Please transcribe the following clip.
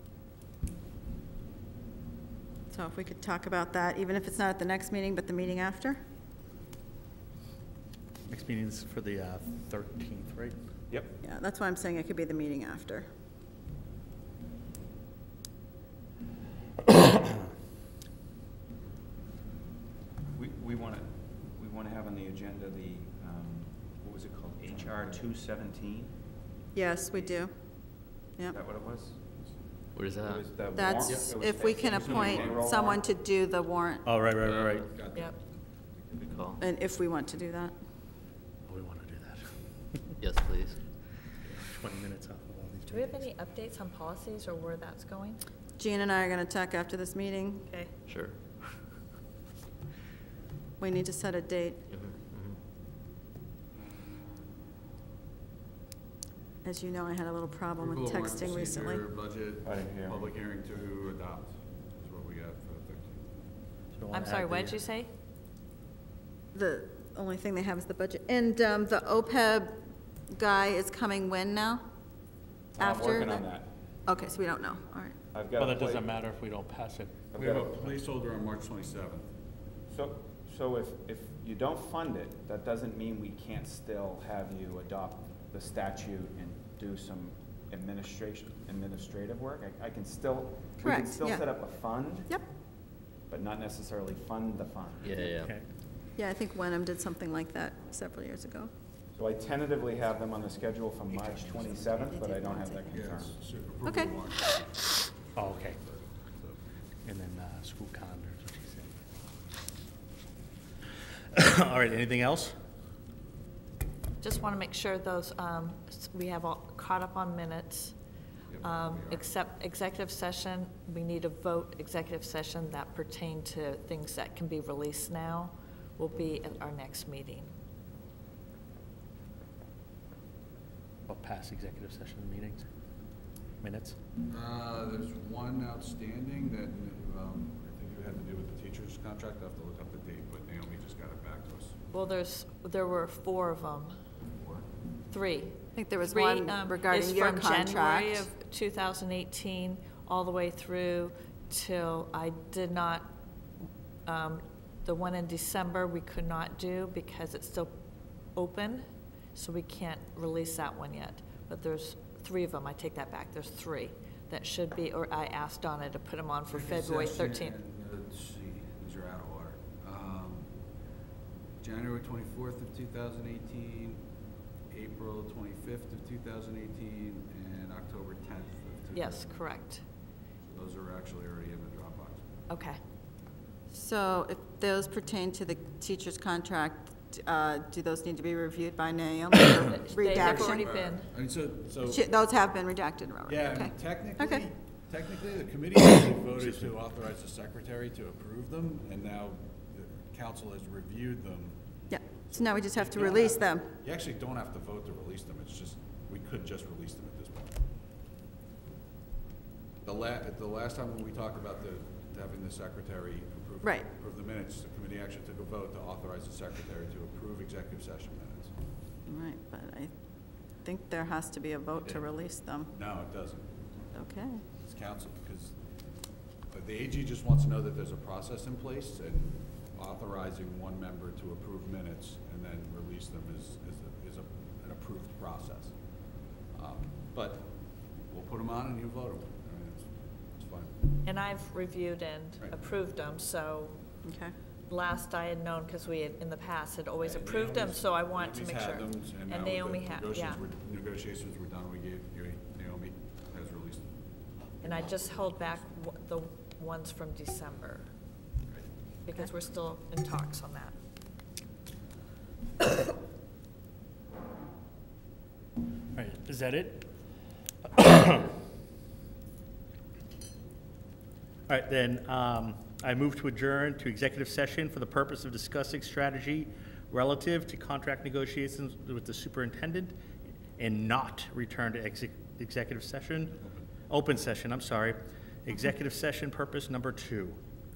So if we could talk about that, even if it's not at the next meeting, but the meeting after? Next meeting's for the uh, 13th, right? Yep. Yeah, that's why I'm saying it could be the meeting after. We, we want to, we want to have on the agenda the, um, what was it called, HR two seventeen? Yes, we do. Is Yep. that what it was? What is It that? was the warrant- That's it was if we can it was gonna be payroll appoint someone warrant. to do the warrant, Oh, right, right, right, right. Yep. Good call. and if we want to do that. Oh, We want to do that. Yes, please. 20 minutes off of all these. Do we have meetings. any updates on policies or where that's going? Jean and I are going to talk after this meeting. Okay. Sure. We need to set a date. Mhm, mhm. As you know, I had a little problem with Approval of warrant texting recently. procedure, Right here. Budget, public hearing to adopt is what we got for the thirteenth. So we'll I'm add sorry, the, what did you uh, say? The only thing they have is the budget. And um, the OPEB guy is coming when now? I'm After working on the- that. Okay, so we don't know, all right. I've got. Well, a that doesn't plate- matter if we don't pass it. I've We have got a a- placeholder on March twenty-seventh. So, so if, if you don't fund it, that doesn't mean we can't still have you adopt the statute and do some administration, administrative work? I, I can still, we can Correct, still yeah. set up a fund, Yep. but not necessarily fund the fund. Yeah, yeah, yeah. Okay. Yeah, I think Wenham did something like that several years ago. So I tentatively have them on the schedule for March twenty-seventh, but I don't have that confirmed. Yes. Okay. Oh, okay. And then uh, school calendar, is what you said. All right, anything else? Just want to make sure those, um, s- we have all caught up on minutes. Yep, Um, we are. Except executive session, we need a vote executive session that pertain to things that can be released now will be at our next meeting. About past executive session meetings, minutes? Uh, there's one outstanding that, um, I think it had to do with the teacher's contract, I have to look up the date, but Naomi just got it back to us. Well, there's, there were four of them, Four. three. I think there was Three, one um, regarding is your from January contract. of 2018, all the way through till I did not, um, the one in December, we could not do because it's still open, so we can't release that one yet. But there's three of them, I take that back, there's three that should be, or I asked Donna to put them on for February 13th. uh, Let's see, these are out of order. Um, January twenty-fourth of two thousand eighteen, April twenty-fifth of two thousand eighteen, and October tenth of two thousand. Yes, correct. Those are actually already in the Dropbox. Okay. So if those pertain to the teacher's contract, uh, do those need to be reviewed by Naomi for They have redaction? already been, I mean, so, so. She- Those have been redacted, Robert, Oh. Yeah, I okay. mean, technically, Okay. technically, the committee actually voted to authorize the secretary to approve them, and now the council has reviewed them. Yeah, so now we just have to You don't release them. You actually don't have to vote to release them, it's just, we could just release them at this point. The la, the last time when we talked about the, having the secretary approve. Right. Approve the minutes, the committee actually took a vote to authorize the secretary to approve executive session minutes. Right, but I think there has to be a vote to release them. No, it doesn't. Okay. It's council, because the AG just wants to know that there's a process in place and authorizing one member to approve minutes and then release them is, is, a- is a, an approved process. Um, But we'll put them on and you vote them. I mean, it's, it's fine. and I've reviewed and Right. approved them, so Okay. last I had known, because we had, in the past, had always And approved them, Naomi's- so I want to Naomi's make had sure. them, And now they only that have, yeah. negotiations were, negotiations were done, we gave, Naomi has released them. And I just held back w- the ones from December, because we're still in talks on that. All right, is that it? All right, then, um, I move to adjourn to executive session for the purpose of discussing strategy relative to contract negotiations with the superintendent and not return to exec- executive session, open session, I'm sorry, executive session purpose number two.